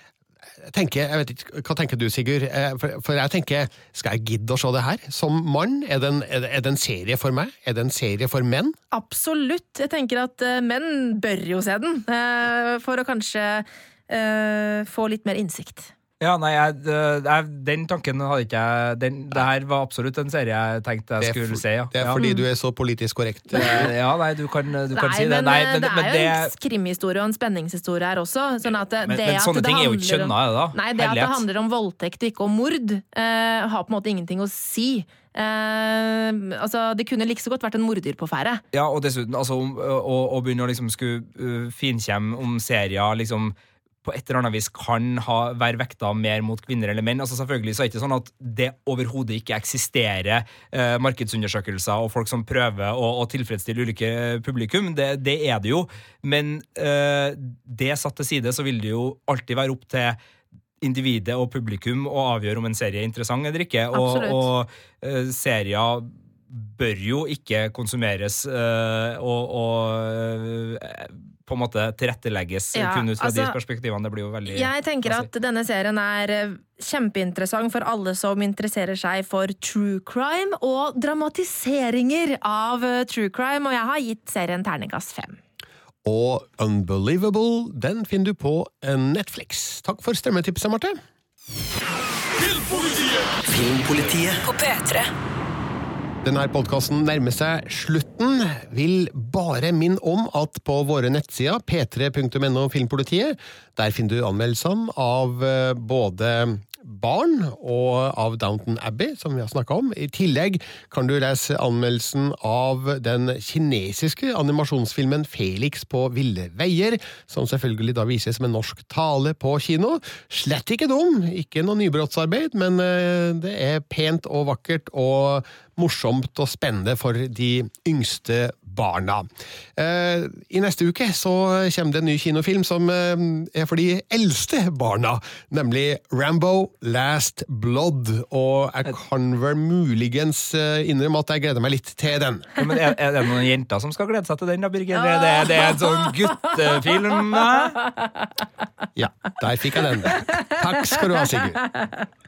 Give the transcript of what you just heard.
tenker, jeg vet ikke, Hva tenker du, Sigurd? Eh, For, jeg tenker, Skal jeg gidde å se det her? Som mann, er det, en, er det- en serie for meg? Er det en serie for menn? Absolutt. Jeg tenker at eh, menn bør jo se den, eh, for å kanskje få litt mer innsikt. Ja, nei, jeg, det- jeg, Den tanken hadde ikke jeg den, Det her var absolutt en serie jeg tenkte jeg skulle for- se. Ja. Det er ja. fordi du er så politisk korrekt. Eh, Ja, nei, du kan, du kan si si det. Nei, eh, men, det er men jo det en krimhistorie og en spenningshistorie her også. Sånn at det, Men- det men at sånne det ting er jo ikke skjønna, er det da? Nei, det at det handler om voldtekt og ikke om mord, uh, har på en måte ingenting å si. Eh, altså, det kunne like så godt vært en morder på ferde. Ja, og dessuten, altså, å, å, å begynne å liksom skulle uh, finkjemme om serier liksom på et eller annet vis kan ha, være vekta mer mot kvinner eller menn. Altså Selvfølgelig så er det ikke sånn at det overhodet ikke eksisterer eh, markedsundersøkelser og folk som prøver å, å tilfredsstille ulike publikum. Det, det er det jo. Men eh, det satt til side, så vil det jo alltid være opp til individet og publikum å avgjøre om en serie er interessant eller ikke. Og, Absolutt. og eh, serier bør jo ikke konsumeres eh, og, og eh, på en måte tilrettelegges Ja, kun ut fra de altså, perspektivene. Det blir jo veldig Jeg tenker at denne serien er eh, kjempeinteressant for alle som interesserer seg for true crime og dramatiseringer av eh, true crime, og jeg har gitt serien terningkast fem. Og Unbelievable, den finner du på eh, Netflix. Takk for strømmetipset, Marte. Filmpolitiet På P3. Denne podkasten nærmer seg slutten. Vil bare minne om at på våre nettsider, p3.no Filmpolitiet, der finner du anmeldelsene av eh, både barn og av Downton Abbey, som vi har snakka om. I tillegg kan du lese anmeldelsen av den kinesiske animasjonsfilmen Felix på ville veier, som selvfølgelig da vises med norsk tale på kino. Slett ikke dum, ikke noe nybrottsarbeid, men eh, det er pent og vakkert og morsomt og spennende for de yngste barna. Eh, I neste uke så kommer det en ny kinofilm som eh, er for de eldste barna, nemlig Rambo Last Blood. Og jeg kan vel muligens eh, innrømme at jeg gleder meg litt til den. Ja, men er, er det noen jenter som skal glede seg til den, da, Birger? Er det, det er en sånn guttefilm? Ja, der fikk jeg den. Takk skal du ha, Sigurd.